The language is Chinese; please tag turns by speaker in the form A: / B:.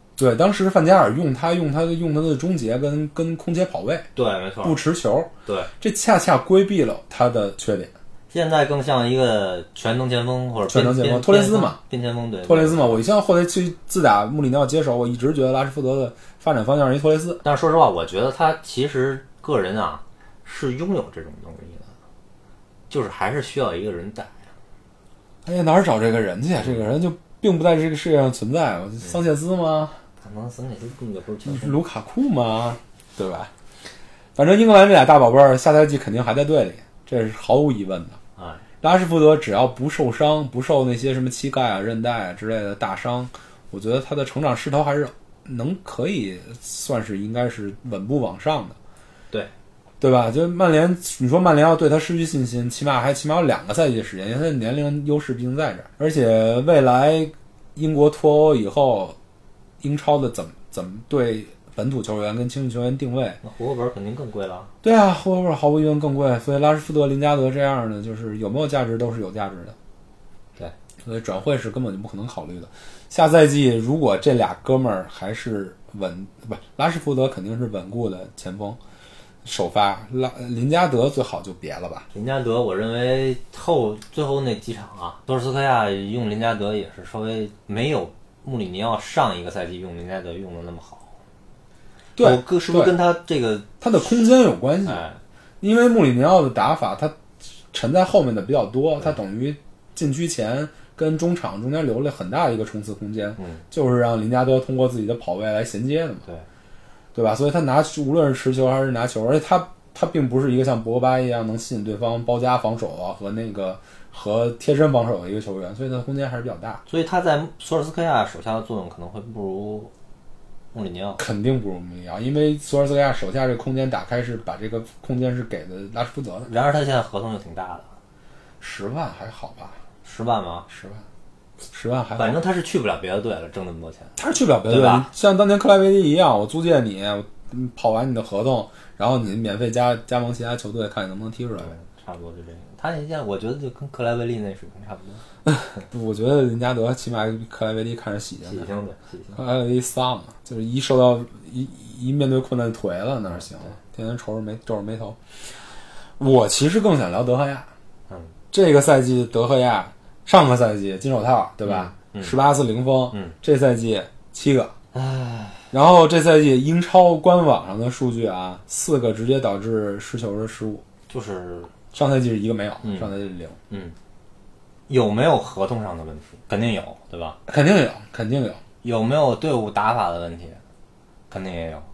A: 对当时范加尔用他用他的用他的终结跟跟空切跑位
B: 对，没错。
A: 不持球，
B: 对，
A: 这恰恰规避了他的缺点。
B: 现在更像一个全能前锋或者
A: 全能
B: 边
A: 前锋
B: 边
A: 托雷斯嘛
B: 边前锋对
A: 托雷斯嘛，我一向后来去自打穆里尼奥接手，我一直觉得拉什福德的发展方向是一托雷斯。
B: 但是说实话，我觉得他其实个人啊是拥有这种能力的，就是还是需要一个人带。
A: 哎呀，哪儿找这个人去啊？这个人就并不在这个世界上存在。啊我桑切斯吗？
B: 可能森内斯根本就不是前锋。
A: 卢卡库吗？对吧？反正英格兰这俩大宝贝儿下赛季肯定还在队里，这是毫无疑问的。
B: 哎，
A: 拉什福德只要不受伤，不受那些什么膝盖啊、韧带啊之类的大伤，我觉得他的成长势头还是能可以算是应该是稳步往上的，
B: 对，
A: 对吧？就曼联，你说曼联要对他失去信心，起码还起码有两个赛季的时间，因为他的年龄优势毕竟在这儿，而且未来英国脱欧以后，英超的怎么怎么对本土球员跟青训球员定位，
B: 那户口本肯定更贵了。
A: 对啊，霍格沃尔毫无疑问更贵，所以拉什福德、林加德这样的，就是有没有价值都是有价值的。
B: 对，
A: 所以转会是根本就不可能考虑的。下赛季如果这俩哥们儿还是稳，不，拉什福德肯定是稳固的前锋首发，拉林加德最好就别了吧。
B: 林加德，我认为后最后那几场啊，多尔斯科亚用林加德也是稍微没有穆里尼奥上一个赛季用林加德用的那么好。
A: 对
B: 我跟是不
A: 对嗯
B: 是跟他这个
A: 他的空间有关系，
B: 哎
A: 因为穆里尼奥的打法他沉在后面的比较多，他等于禁区前跟中场中间留了很大的一个冲刺空间，
B: 嗯
A: 就是让林加德通过自己的跑位来衔接的嘛。
B: 对
A: 对吧？所以他拿无论是持球还是拿球，而且他他并不是一个像博格巴一样能吸引对方包夹防守啊和那个和贴身防守的一个球员，所以他的空间还是比较大，
B: 所以他在索尔斯克亚手下的作用可能会不如穆里尼奥。
A: 肯定不如穆里尼奥，因为索尔斯克亚手下这个空间打开是把这个空间是给的拉什福德的，
B: 然而他现在合同又挺大的，
A: 十万还好吧？
B: 十万吗？
A: 十万，十万还好
B: 反。正他是去不了别的队了，挣那么多钱。
A: 他是去不了别的
B: 对
A: 队
B: 吧，
A: 像当年克莱维利一样，我租借你，我嗯跑完你的合同，然后你免费加加盟其他球队，看你能不能踢出来
B: 对。，差不多就这样。他现在我觉得就跟克莱维利那水平差不多，
A: 我觉得林加德起码比克莱维利看着喜庆
B: 喜
A: 点。
B: 庆的喜庆。
A: 还有一丧，就是一受到一一面对困难颓了，哪行啊？天天愁着眉皱着眉头。我其实更想聊德赫亚，
B: 嗯，
A: 这个赛季德赫亚，上个赛季金手套对吧？十八次零封，
B: 嗯，
A: 这赛季七个，
B: 唉，
A: 然后这赛季英超官网上的数据啊，四个直接导致失球的失误，
B: 就是
A: 上赛季是一个没有，
B: 嗯
A: 上赛季是零，
B: 嗯，有没有合同上的问题？肯定有，对吧？
A: 肯定有，肯定有。
B: 有没有队伍打法的问题？肯定也有。